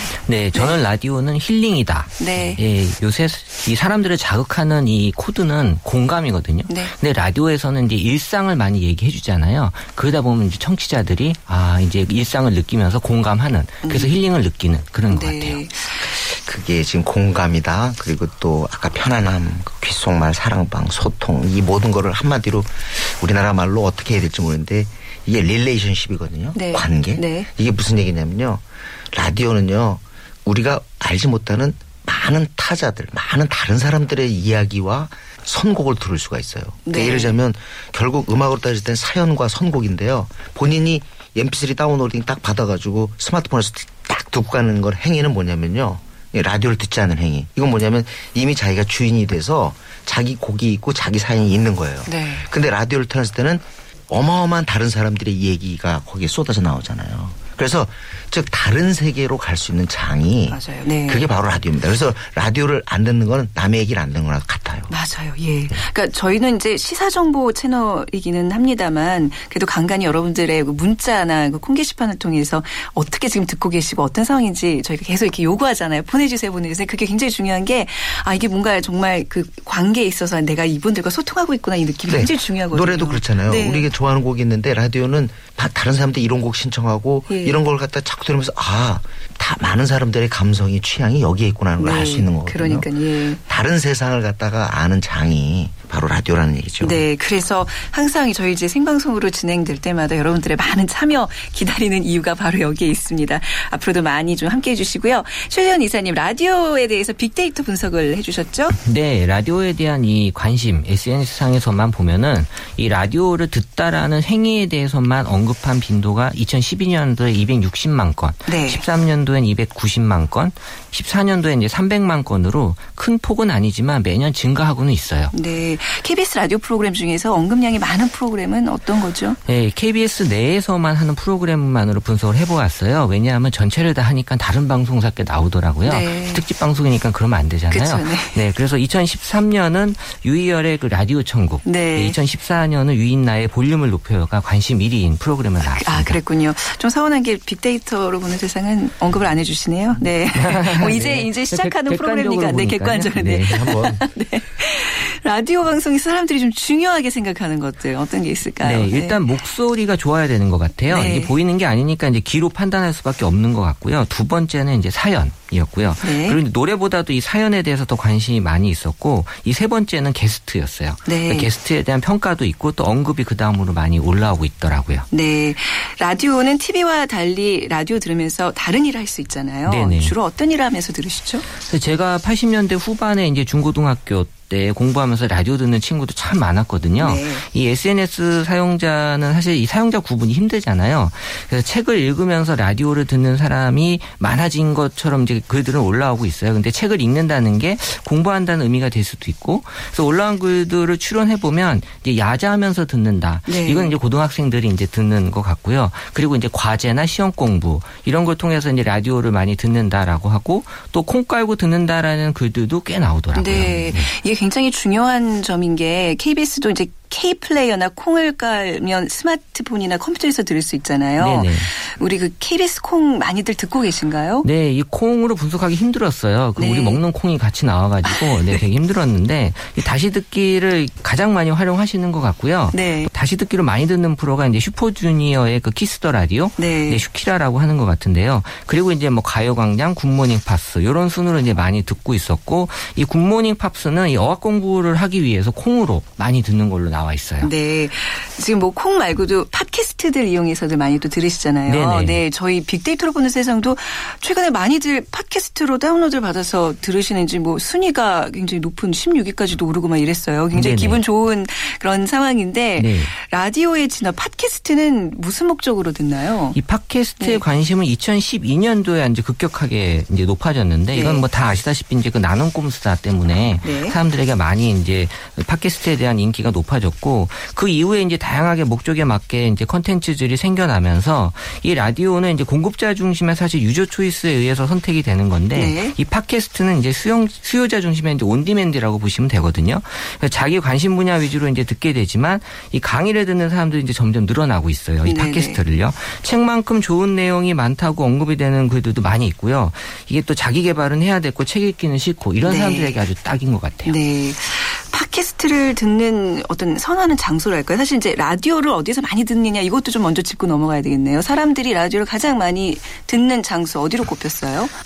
네, 저는 라디오는 힐링이다. 네. 예, 요새 이 사람들을 자극하는 이 코드는 공 감이거든요. 네. 근데 라디오에서는 이제 일상을 많이 얘기해 주잖아요. 그러다 보면 이제 청취자들이 아, 이제 일상을 느끼면서 공감하는 그래서 음. 힐링을 느끼는 그런 것 네. 같아요. 그게 지금 공감이다. 그리고 또 아까 편안함, 귓속말, 사랑방, 소통 이 모든 거를 한마디로 우리나라 말로 어떻게 해야 될지 모르는데 이게 릴레이션십이거든요. 네. 관계. 네. 이게 무슨 얘기냐면요. 라디오는요. 우리가 알지 못하는 많은 타자들, 많은 다른 사람들의 이야기와 선곡을 들을 수가 있어요. 그러니까 네. 예를 들자면 결국 음악으로 따질 땐 사연과 선곡인데요. 본인이 mp3 다운로딩 딱 받아가지고 스마트폰에서 딱 듣고 가는 걸 행위는 뭐냐면요. 이 라디오를 듣지 않은 행위. 이건 뭐냐면 이미 자기가 주인이 돼서 자기 곡이 있고 자기 사연이 있는 거예요. 네. 근데 라디오를 틀었을 때는 어마어마한 다른 사람들의 얘기가 거기에 쏟아져 나오잖아요. 그래서 즉 다른 세계로 갈 수 있는 장이 맞아요. 네. 그게 바로 라디오입니다. 그래서 라디오를 안 듣는 건 남의 얘기를 안 듣는 거랑 같아요. 맞아요. 예. 그러니까 저희는 이제 시사 정보 채널이기는 합니다만 그래도 간간히 여러분들의 그 문자나 그콩 게시판을 통해서 어떻게 지금 듣고 계시고 어떤 상황인지 저희가 계속 이렇게 요구하잖아요. 보내주세요, 보내주세요. 그게 굉장히 중요한 게 아 이게 뭔가 정말 그 관계에 있어서 내가 이분들과 소통하고 있구나 이 느낌이 네. 굉장히 중요하거든요. 노래도 그렇잖아요. 네. 우리가 좋아하는 곡이 있는데 라디오는 다 다른 사람들 이런 곡 신청하고 예. 이런 걸 갖다 자꾸 들으면서 아, 다 많은 사람들의 감성이 취향이 여기에 있구나 하는 걸 알수 네. 있는 거거든요. 그러니까 예. 다른 세상을 갖다가 아는 장이 바로 라디오라는 얘기죠. 네, 그래서 항상 저희 이제 생방송으로 진행될 때마다 여러분들의 많은 참여 기다리는 이유가 바로 여기에 있습니다. 앞으로도 많이 좀 함께 해 주시고요. 최현 이사님 라디오에 대해서 빅데이터 분석을 해주셨죠? 네, 라디오에 대한 이 관심 SNS상에서만 보면은 이 라디오를 듣다라는 행위에 대해서만 언급한 빈도가 2012년도에 260만 건, 네. 13년도 엔 290만 건, 14년도에 이제 300만 건으로 큰 폭은 아니지만 매년 증가하고는 있어요. 네, KBS 라디오 프로그램 중에서 언급량이 많은 프로그램은 어떤 거죠? 네, KBS 내에서만 하는 프로그램만으로 분석을 해 보았어요. 왜냐하면 전체를 다 하니까 다른 방송사 께 나오더라고요. 네. 특집 방송이니까 그러면 안 되잖아요. 그쵸, 네. 그래서 2013년은 유희열의 그 라디오 천국, 네. 2014년은 유인나의 볼륨을 높여요가 관심 1위인 프로그램을 나왔습니다. 아, 그랬군요. 좀 서운한 게 빅데이터로 보는 세상은 언급 을 안 해주시네요. 네. 뭐 이제, 네. 이제 시작하는 객- 프로그램이니까. 네, 객관적으로. 네. 네, 한번. 네. 라디오 방송이 사람들이 좀 중요하게 생각하는 것들 어떤 게 있을까요? 네, 일단 목소리가 좋아야 되는 것 같아요. 네. 이게 보이는 게 아니니까 이제 귀로 판단할 수밖에 없는 것 같고요. 두 번째는 이제 사연 이었고요. 네. 그리고 노래보다도 이 사연에 대해서 더 관심이 많이 있었고 이 세 번째는 게스트였어요. 네. 그러니까 게스트에 대한 평가도 있고 또 언급이 그 다음으로 많이 올라오고 있더라고요. 네. 라디오는 TV와 달리 라디오 들으면서 다른 일을 할 수 있잖아요. 네네. 주로 어떤 일을 하면서 들으시죠? 제가 80년대 후반에 이제 중고등학교 때 공부하면서 라디오 듣는 친구도 참 많았거든요. 네. 이 SNS 사용자는 사실 이 사용자 구분이 힘들잖아요. 그래서 책을 읽으면서 라디오를 듣는 사람이 많아진 것처럼 이제 글들은 올라오고 있어요. 근데 책을 읽는다는 게 공부한다는 의미가 될 수도 있고 그래서 올라온 글들을 추론해 보면 이제 야자하면서 듣는다. 네. 이건 이제 고등학생들이 이제 듣는 것 같고요. 그리고 이제 과제나 시험 공부 이런 걸 통해서 이제 라디오를 많이 듣는다라고 하고 또 콩 깔고 듣는다라는 글들도 꽤 나오더라고요. 네. 이게 굉장히 중요한 점인 게 KBS도 이제 K 플레이어나 콩을 깔면 스마트폰이나 컴퓨터에서 들을 수 있잖아요. 네네. 우리 그 KBS 콩 많이들 듣고 계신가요? 네, 이 콩으로 분석하기 힘들었어요. 그 네. 우리 먹는 콩이 같이 나와가지고 네, 되게 힘들었는데 이 다시 듣기를 가장 많이 활용하시는 것 같고요. 네. 다시 듣기로 많이 듣는 프로가 이제 슈퍼주니어의 그 키스터 라디오, 네. 슈키라라고 하는 것 같은데요. 그리고 이제 뭐 가요광장, 굿모닝 팝스 이런 순으로 이제 많이 듣고 있었고 이 굿모닝 팝스는 이 어학 공부를 하기 위해서 콩으로 많이 듣는 걸로 나와 있어요. 네. 지금 뭐 콩 말고도 팟캐스트들 이용해서들 많이 또 들으시잖아요. 네네. 네. 저희 빅데이터로 보는 세상도 최근에 많이들 팟캐스트로 다운로드를 받아서 들으시는지 뭐 순위가 굉장히 높은 16위까지도 오르고 막 이랬어요. 굉장히 네네. 기분 좋은 그런 상황인데 네. 라디오의 진화 팟캐스트는 무슨 목적으로 듣나요? 이 팟캐스트의 네. 관심은 2012년도에 이제 급격하게 이제 높아졌는데 네. 이건 뭐 다 아시다시피 이제 그 나눔 꼼수다 때문에 네. 사람들에게 많이 이제 팟캐스트에 대한 인기가 높아졌고 그 이후에 이제 다양하게 목적에 맞게 이제 컨텐츠들이 생겨나면서 이 라디오는 이제 공급자 중심의 사실 유저 초이스에 의해서 선택이 되는 건데 네. 이 팟캐스트는 이제 수용 수요자 중심의 이제 온디맨드라고 보시면 되거든요. 자기 관심 분야 위주로 이제 듣게 되지만 이 강의를 듣는 사람들이 이제 점점 늘어나고 있어요. 이 네네. 팟캐스트를요. 책만큼 좋은 내용이 많다고 언급이 되는 글들도 많이 있고요. 이게 또 자기 개발은 해야 됐고 책 읽기는 싫고 이런 네. 사람들에게 아주 딱인 것 같아요. 네. 팟캐스트 를 듣는 어떤 선호하는 장소랄까요? 사실 이제 라디오를 어디서 많이 듣느냐 이것도 좀 먼저 짚고 넘어가야 되겠네요. 사람들이 라디오를 가장 많이 듣는 장소 어디로 꼽혔어요?